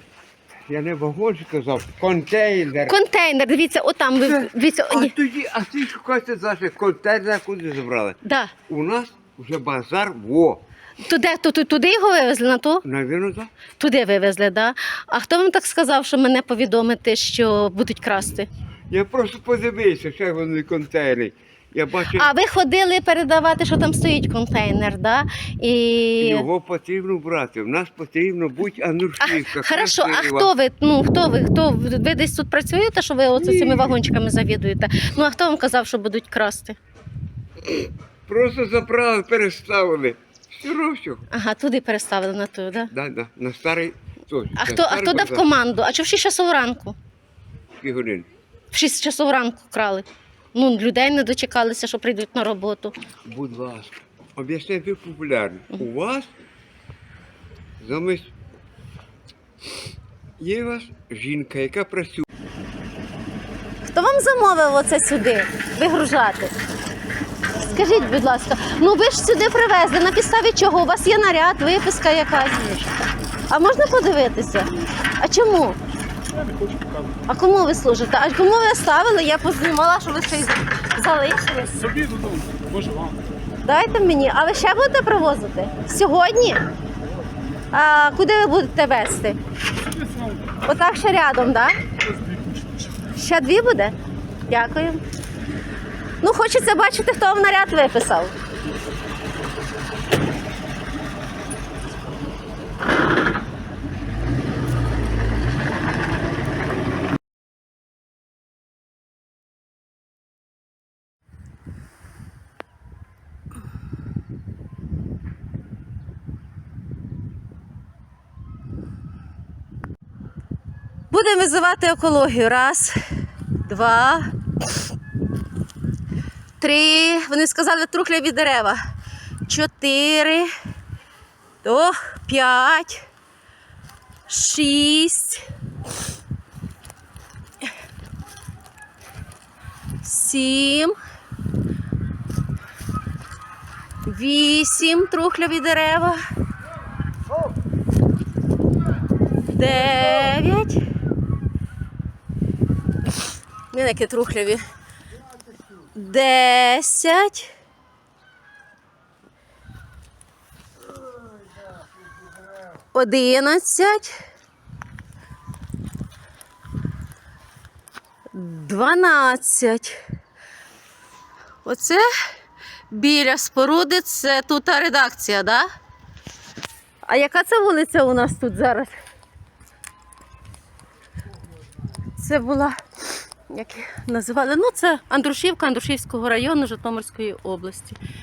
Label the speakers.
Speaker 1: Я не вагончик казав, контейнер.
Speaker 2: Контейнер, дивіться, отам ви дивіться.
Speaker 1: А
Speaker 2: Ні.
Speaker 1: тоді, а ти шукаєте наших контейнер, куди забрали?
Speaker 2: Да.
Speaker 1: У нас вже базар, во.
Speaker 2: Туди, ту- ту- туди його вивезли на то?
Speaker 1: Навірно, так.
Speaker 2: Туди вивезли, да. А хто вам так сказав, що мене повідомити, що будуть красти?
Speaker 1: Я просто подивився, що вони контейнери. Я бачу,
Speaker 2: А ви ходили передавати, що там стоїть контейнер, да? І...
Speaker 1: його потрібно брати. В нас потрібно бути ануршівка.
Speaker 2: Хорошо, а хто ви? Ну хто ви? Хто ви ви десь тут працюєте, що ви оце цими вагончиками завідуєте? Ну а хто вам казав, що будуть красти?
Speaker 1: Просто забрали, переставили. Все ровно.
Speaker 2: Ага, туди переставили на ту, да?
Speaker 1: Да, да, на старий. той,
Speaker 2: А хто, а
Speaker 1: старий
Speaker 2: хто дав
Speaker 1: базар.
Speaker 2: команду? А чого в 6 часов ранку?
Speaker 1: Годин?
Speaker 2: В 6 часов ранку крали. Ну, людей не дочекалися, що прийдуть на роботу.
Speaker 1: Будь ласка, об'ясняй, ви популярні. У вас замість є у вас жінка, яка працює.
Speaker 2: Хто вам замовив оце сюди вигружати? Скажіть, будь ласка, ну ви ж сюди привезли. На підставі чого? У вас є наряд, виписка якась. А можна подивитися? А чому? А кому ви служите? А кому ви ставили? Я познімала, що ви ще й залишили.
Speaker 3: Собі додому, може вам.
Speaker 2: Дайте мені, а ви ще будете привозити? Сьогодні? А куди ви будете везти? Отак ще рядом, так? Да? Ще дві буде? Дякую. Ну, хочеться бачити, хто вам наряд виписав. Будемо визивати екологію. Раз, два, три. Вони сказали трухляві дерева. Чотири. О, п'ять. Шість. Сім. Вісім трухляві дерева. Дев'ять. Не які трухляві. Десять. Одинадцять. Дванадцять. Оце біля споруди, це тут та редакція, да? А яка це вулиця у нас тут зараз? Це була, як називали, ну це Андрушівка Андрушівського району Житомирської області.